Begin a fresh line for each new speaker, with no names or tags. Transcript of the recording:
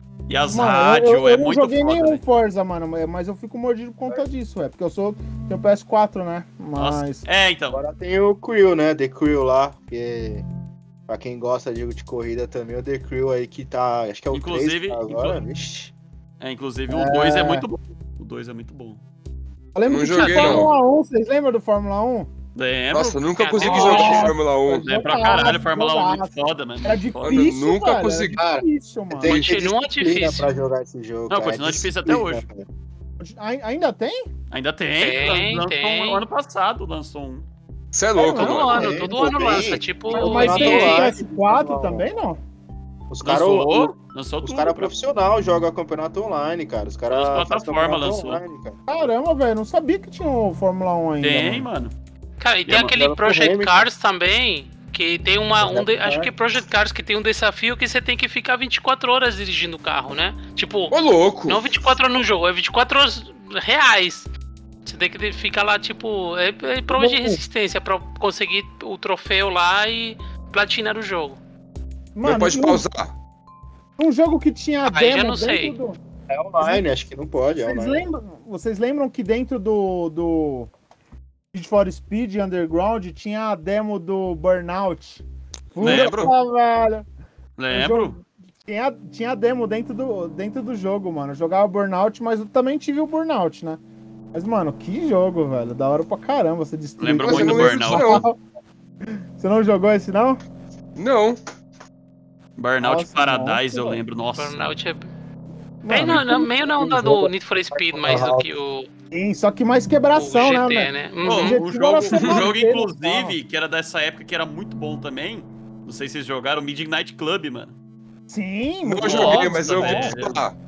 E as
Mano,
rádios,
eu, eu,
é
eu não
muito
joguei
foda.
nenhum
velho.
Forza, mano, é, mas eu fico mordido por conta disso, é. Porque eu sou. Tenho PS4, né?
Nossa.
Mas.
É, então.
Agora tem o Crew, né? The Crew lá, que pra quem gosta de, de corrida também, o The Crew aí que tá. Acho que é o
Inclusive-
3 que tá agora. Vixe.
É, inclusive, o 2 é muito bom. O 2 é muito bom.
Eu lembro
Não
que tinha
joguei,
Fórmula 1, vocês lembram do Fórmula 1?
Lembro.
Nossa, eu nunca
Tem
consegui
até-
jogar
Nossa.
Fórmula 1.
É pra
jogaço,
caralho, Fórmula 1 muito
jogaço.
foda, mano.
Era
muito foda.
Mano,
difícil,
nunca
velho,
consegui.
Era difícil, mano.
Tem que ter
Continua
disciplina
difícil.
Pra jogar esse jogo,
Não,
cara.
continua
É
difícil
disciplina,
até hoje.
cara.
Ai- Ainda tem?
Ainda tem.
Tem,
lançou
tem.
Um, ano passado lançou um.
Você é louco,
É,
Todo
não,
mano.
ano,
é,
todo
tudo
ano
bem.
lança. Tipo,
Mas-
Mas
NBA.
tem
Não,
o
é.
PS4 também, não?
Os caras.
Lançou. Lançou
Os
tudo.
caras
pra-
profissional jogam campeonato online, cara. Os caras.
As
fazem
plataformas
campeonato
lançou.
online, cara.
Caramba, velho, não sabia que tinha o Fórmula 1 ainda.
Tem,
mano.
mano.
Cara, e tem
Ia
aquele
mandar
Project
polêmica.
Cars também, que tem uma. Um de-
Project
acho que é Project Cars que tem um desafio que você tem que ficar 24 horas dirigindo o carro, né? Tipo,
Ô, louco.
não 24 horas no jogo, é 24 horas reais. Você tem que de- ficar lá, tipo, é, é prova de
Louco.
resistência pra conseguir o troféu lá e platinar o jogo.
Não
Mano,
pode
um,
pausar.
um jogo que tinha
Aí já
demo
não sei.
dentro do...
É online, acho que não pode. É
Vocês
online.
lembram, vocês lembram que dentro do, do Need for Speed Underground tinha a demo do Burnout? Puta,
Lembro.
velho.
Lembro.
Tinha, tinha demo dentro do, dentro do jogo, mano. Eu jogava Burnout, mas eu também tive o Burnout, né? Mas, mano, que jogo, velho. Da hora pra caramba. Você destruiu.
Lembro
Mas eu
muito
não
do
lembro
Burnout.
disso, não.
Você não jogou esse, não?
Não.
Burnout
Nossa,
Paradise,
nossa,
eu
velho.
lembro. Nossa.
Burnout é. Bem,
Mano,
não, não, meio na onda do Need for Speed, mais do que o, o
Sim, só que mais quebração, né,
GT,
velho?
né?
Pô,
Uhum.
Objetivo
um
era
jogo, um
ser
jogo,
marqueiro,
inclusive, que era dessa época que era muito bom também. Não sei se vocês jogaram Midnight Club, mano.
Sim,
Não
muito
joguei,
bom,
mas eu vou
velho.
falar.